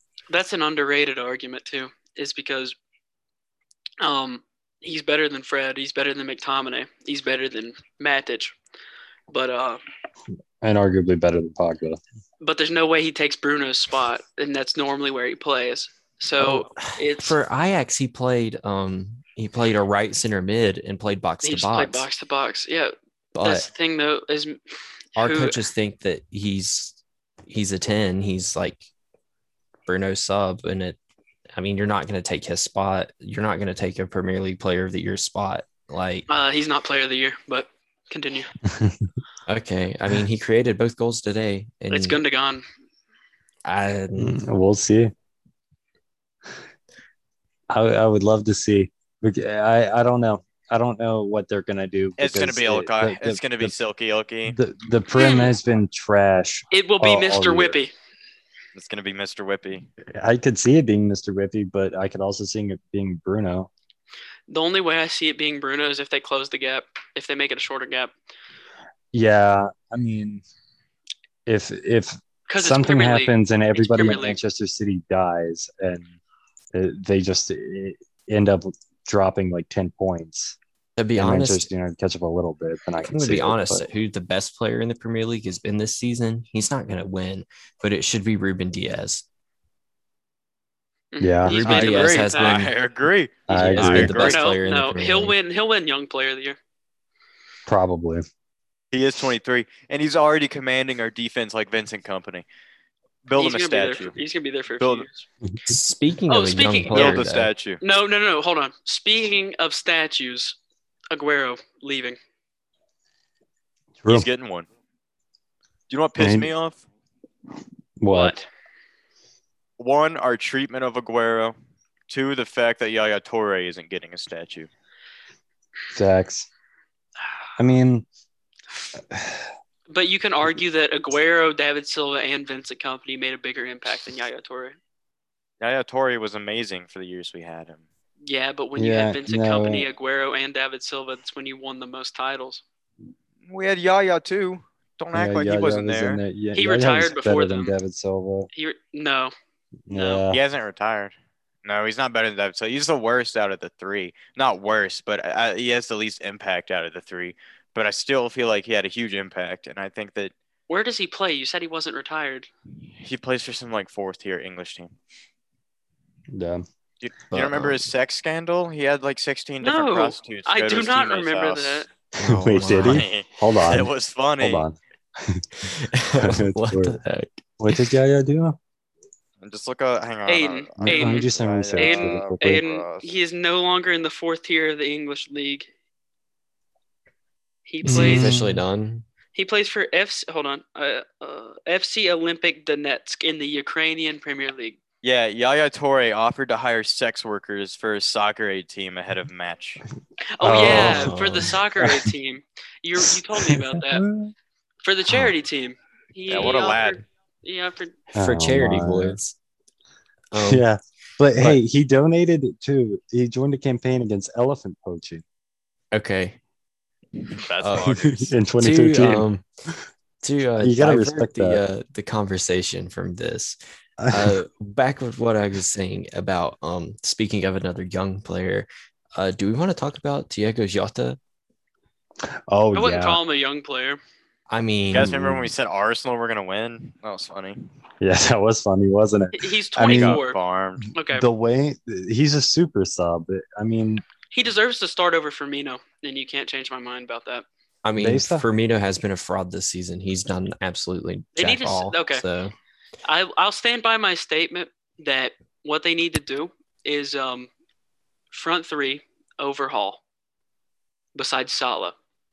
that's an underrated argument too. Is because, um, he's better than Fred. He's better than McTominay. He's better than Matic. But uh, And arguably better than Pogba. but there's no way he takes Bruno's spot, and that's normally where he plays. Oh, So it's for Ajax, he played um he played a right center mid and played box he to just box. played box to box. Yeah, that's but the thing though. Is our who- coaches think that he's he's a ten. He's like Bruno sub, and it. I mean, you're not going to take his spot. You're not going to take a Premier League Player of the Year spot. Like uh, he's not Player of the Year, but continue. Okay, I mean he created both goals today. And It's Gundogan. I, Mm, We'll see. I, I would love to see. Bec- I, I don't know. I don't know what they're gonna do. It's going to because be it- Ilkay. the- the- it's going to be the, Silky Ilky. the, the prim has been trash. It will be All- all Mr. year. Whippy. It's going to be Mr. Whippy. I could see it being Mr. Whippy, but I could also see it being Bruno. The only way I see it being Bruno is if they close the gap, if they make it a shorter gap, Yeah, I mean, if if because something happens and everybody Premier in League. Manchester City dies and uh, they just uh, end up dropping like ten points, to be and honest, Manchester United catch up a little bit, then I I'm can gonna see be it, honest. but- Who the best player in the Premier League has been this season? He's not gonna win, but it should be Ruben Diaz. Yeah. Mm-hmm. he's Ruben made it Diaz very has bad. been- I agree. I He has agree. been the best no, player in the no, Premier he'll League. win. He'll win Young Player of the Year. Probably. He is 23, and he's already commanding our defense like Vincent Company. Build him a he's gonna be there statue. for- he's gonna be there for a Build- few years. Speaking Oh, of a young speaking- player, Build a though, statue. No, no, no, no. Hold on. Speaking of statues, Aguero leaving. True. He's getting one. Do you know what pissed And- me off? what? One, our treatment of Aguero. Two, the fact that Yaya Torre isn't getting a statue. Facts. I mean, But you Mhm. can argue that Aguero, David Silva, and Vincent Company made a bigger impact than Yaya Toure. Yaya Torre was amazing for the years we had him. Yeah, but when you had Yeah, Vincent no. Company, Aguero, and David Silva, that's when you won the most titles. We had Yaya too. Don't act yeah, like Yaya he wasn't was in there. Yeah, He Yaya was retired before better than them. David Silva. He no, No. Yeah. He hasn't retired. No, he's not better than that. So he's the worst out of the three. Not worst, but I, I- he has the least impact out of the three. But I still feel like he had a huge impact, and I think that where does he play? You said he wasn't retired. he plays for some like fourth tier English team. yeah. Do you, do you remember his sex scandal? He had like sixteen different No, prostitutes. I go to do his not teammate's remember house. that. Oh Wait, did he? Funny. Hold It on. was funny. Hold on. what the heck? What did Yaya do? Just look up. Hang on. Aiden, Aiden, uh, uh, Let me do some uh, research Aiden, really quickly. Aiden, he is no longer in the fourth tier of the English league. He Mm. Is he plays. officially done? He plays for FC. Hold on, uh, uh, FC Olympic Donetsk in the Ukrainian Premier League. Yeah, Yaya Torre offered to hire sex workers for his soccer aid team ahead of match. Oh, yeah, for Oh. the soccer aid team. You you told me about that for the charity team. He Yeah, what a offered- lad. He offered. For Oh, charity my. boys. Um, yeah. But, hey, he donated to, he joined a campaign against elephant poaching Okay. That's Uh, Oh. bonkers. in 2013. To, um, to uh, You gotta divert respect the that. uh, the conversation from this. uh, back with what I was saying about um speaking of another young player, uh, do we want to talk about Diego Jota? oh, I wouldn't yeah. call him a young player. I mean, You guys remember when we said Arsenal were gonna win? That was funny. yeah, that was funny, wasn't it? He- He's I mean- uh, He 24. got farmed. okay, The way he's a super sub. I mean, he deserves to start over Firmino, and you can't change my mind about that. I mean, Based on- Firmino has been a fraud this season. He's done absolutely They need jack to s- all. okay. So I I'll stand by my statement that what they need to do is um front three overhaul besides Salah